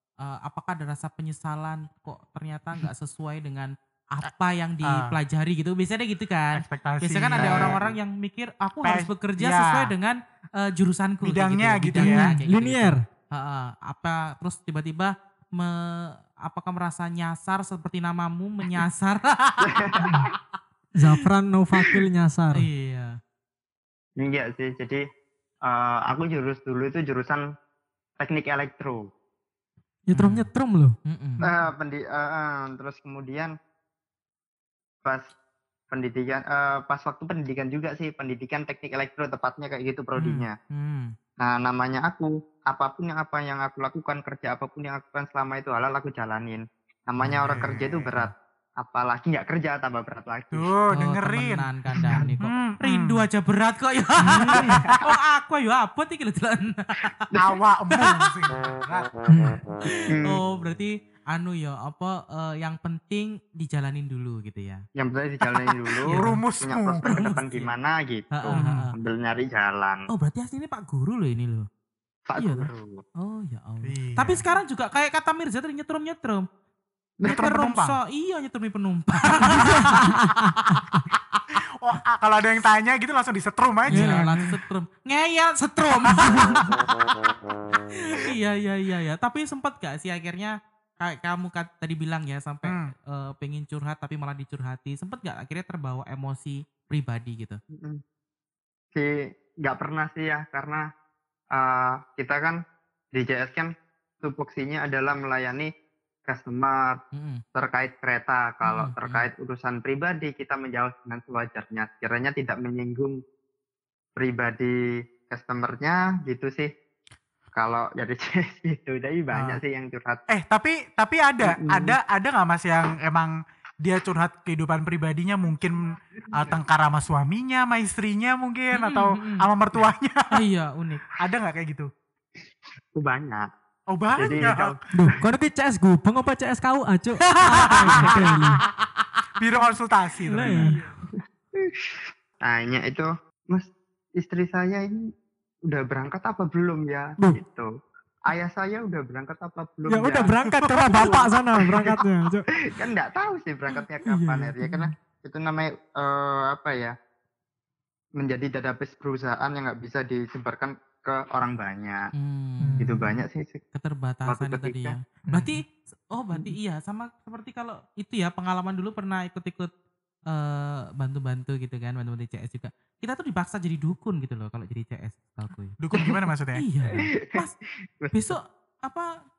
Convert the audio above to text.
eh, apakah ada rasa penyesalan kok ternyata nggak sesuai dengan apa yang Ah. dipelajari gitu? Biasanya gitu kan. ekspektasi. Biasanya kan ada Ah. orang-orang yang mikir aku harus bekerja ya. sesuai dengan eh, jurusanku Bidangnya gitu Bidangnya ya. kayak gitu. Linier. Heeh, apa terus tiba-tiba me, apakah merasa nyasar seperti namamu menyasar? Zafran Novakil nyasar. iya. Enggak sih, jadi eh, aku jurus dulu itu jurusan teknik elektro. Nyetrum nyetrum loh. Eh, pendi eh, eh, terus kemudian pas pendidikan eh, pas waktu pendidikan juga sih pendidikan teknik elektro tepatnya kayak gitu prodinya. Hmm. Nah namanya aku apa pun yang apa yang aku lakukan kerja apa pun yang aku lakukan selama itu halal aku jalanin. Namanya orang kerja itu berat. Apalagi nggak kerja tambah berat lagi. Tuh, Oh, dengerin. temenan nih kok. Hmm, Rindu hmm. aja berat kok ya. oh aku ya apa iki lho Dilan? awakmu sing berat. Hmm, Oh berarti anu ya apa eh, yang penting dijalanin dulu gitu ya. Yang penting dijalanin dulu. Rumusmu. punya prospek ke depan gimana gitu. Ha, ha, ha. Sambil nyari jalan. Oh berarti aslinya Pak Guru loh ini loh. Pak iya. Guru. Oh ya Allah. Iya. Tapi sekarang juga kayak kata Mirza tadi nyetrum Nyetrum penumpang? Iya nyetrum penumpang. Oh, kalau ada yang tanya gitu langsung disetrum aja. Iya langsung setrum. Ngeyel setrum. iya iya iya ya. Tapi sempat gak sih akhirnya kayak kamu kat- tadi bilang ya sampai Hmm. eh, pengen curhat tapi malah dicurhati. Sempet gak akhirnya terbawa emosi pribadi gitu? Mm-mm. Si nggak pernah sih ya karena eh, kita kan di JS kan tupoksinya adalah melayani customer Mm-mm. terkait kereta. Kalau Hmm, terkait urusan pribadi kita menjawab dengan sewajarnya. Kiranya tidak menyinggung pribadi customernya gitu sih. Kalau dari JS gitu, jadi banyak Ah. sih yang curhat. Eh, tapi tapi ada Mm-mm. ada ada nggak Mas yang emang dia curhat kehidupan pribadinya mungkin uh, tengkar sama suaminya, sama istrinya mungkin Mm-mm, atau sama mertuanya. Oh iya unik. ada nggak kayak gitu? Itu banyak. Oh banyak. Jadi Duh, kau nanti CS gubeng apa CS kau lu. Biro konsultasi. Lah ternyata. ya. tanya itu, Mas, istri saya ini udah berangkat apa belum ya? Duh. Gitu. Ayah saya udah berangkat apa belum Ya udah berangkat karena bapak sana berangkatnya. Cuk. kan nggak tahu sih berangkatnya Iya, kapan iya. ya karena itu namanya eh, apa ya menjadi database perusahaan yang nggak bisa disebarkan ke orang banyak Hmm. itu banyak sih sih. keterbatasan Waktu itu tadi ya. Berarti oh berarti iya sama seperti kalau itu ya pengalaman dulu pernah ikut-ikut eh, bantu-bantu gitu kan, bantu-bantu CS juga. Kita tuh dipaksa jadi dukun gitu loh kalau jadi CS aku. Dukun gimana maksudnya? iya. Mas, besok apa